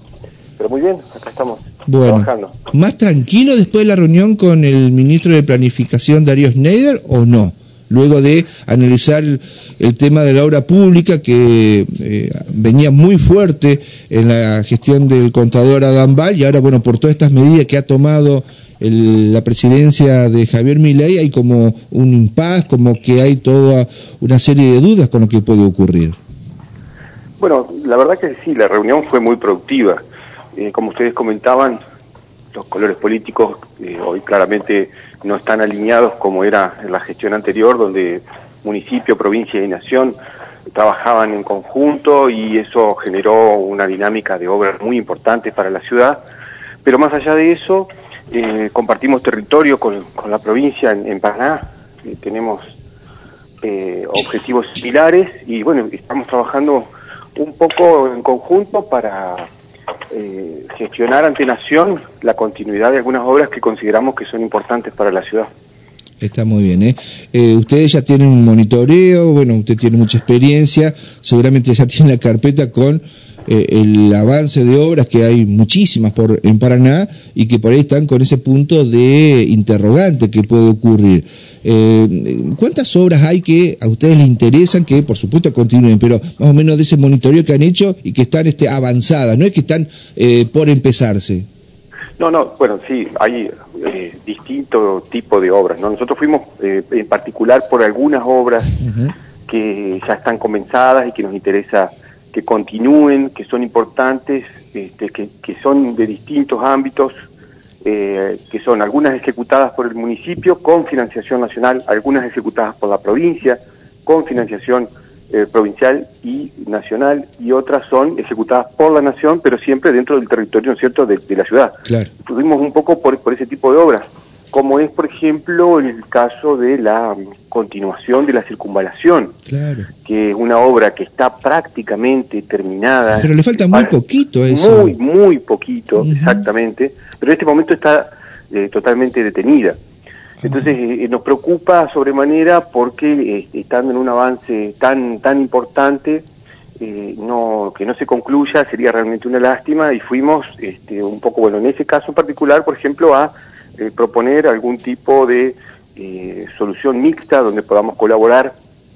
Pero muy bien, acá estamos Bueno, trabajando. ¿más tranquilo después de la reunión con el ministro de Planificación, Darío Schneider, o no? Luego de analizar el, el tema de la obra pública que eh, venía muy fuerte en la gestión del contador Adam Val y ahora, bueno, por todas estas medidas que ha tomado el- la presidencia de Javier Milei, hay como un impas, como que hay toda una serie de dudas con lo que puede ocurrir. Bueno, la verdad que sí, la reunión fue muy productiva. Eh, como ustedes comentaban, los colores políticos eh, hoy claramente no están alineados como era en la gestión anterior, donde municipio, provincia y nación trabajaban en conjunto y eso generó una dinámica de obras muy importante para la ciudad. Pero más allá de eso, eh, compartimos territorio con, la provincia en, en Paraná, Eh, tenemos eh, objetivos similares y bueno, estamos trabajando un poco en conjunto para eh, gestionar ante Nación la continuidad de algunas obras que consideramos que son importantes para la ciudad. Está muy bien, ¿eh? Eh, Ustedes ya tienen un monitoreo, bueno, usted tiene mucha experiencia, seguramente ya tiene la carpeta con eh, el avance de obras, que hay muchísimas por en Paraná, y que por ahí están con ese punto de interrogante que puede ocurrir. Eh, ¿Cuántas obras hay que a ustedes les interesan, que por supuesto continúen, pero más o menos de ese monitoreo que han hecho y que están este, avanzadas, no es que están eh, por empezarse? No, no, bueno, sí, hay eh, distinto tipo de obras, ¿no? Nosotros fuimos eh, en particular por algunas obras que ya están comenzadas y que nos interesa que continúen, que son importantes, este, que, que son de distintos ámbitos, eh, que son algunas ejecutadas por el municipio con financiación nacional, algunas ejecutadas por la provincia con financiación eh, provincial y nacional, y otras son ejecutadas por la nación, pero siempre dentro del territorio, ¿no es cierto?, de, de la ciudad. Claro. Fuimos un poco por, por ese tipo de obras, como es, por ejemplo, el caso de la continuación de la circunvalación, Claro. que es una obra que está prácticamente terminada. Pero le falta muy poquito a eso. Muy, muy poquito, exactamente, pero en este momento está eh, totalmente detenida. Entonces eh, nos preocupa sobremanera porque eh, estando en un avance tan tan importante eh, no que no se concluya sería realmente una lástima y fuimos este, un poco bueno en ese caso en particular por ejemplo a eh, proponer algún tipo de eh, solución mixta donde podamos colaborar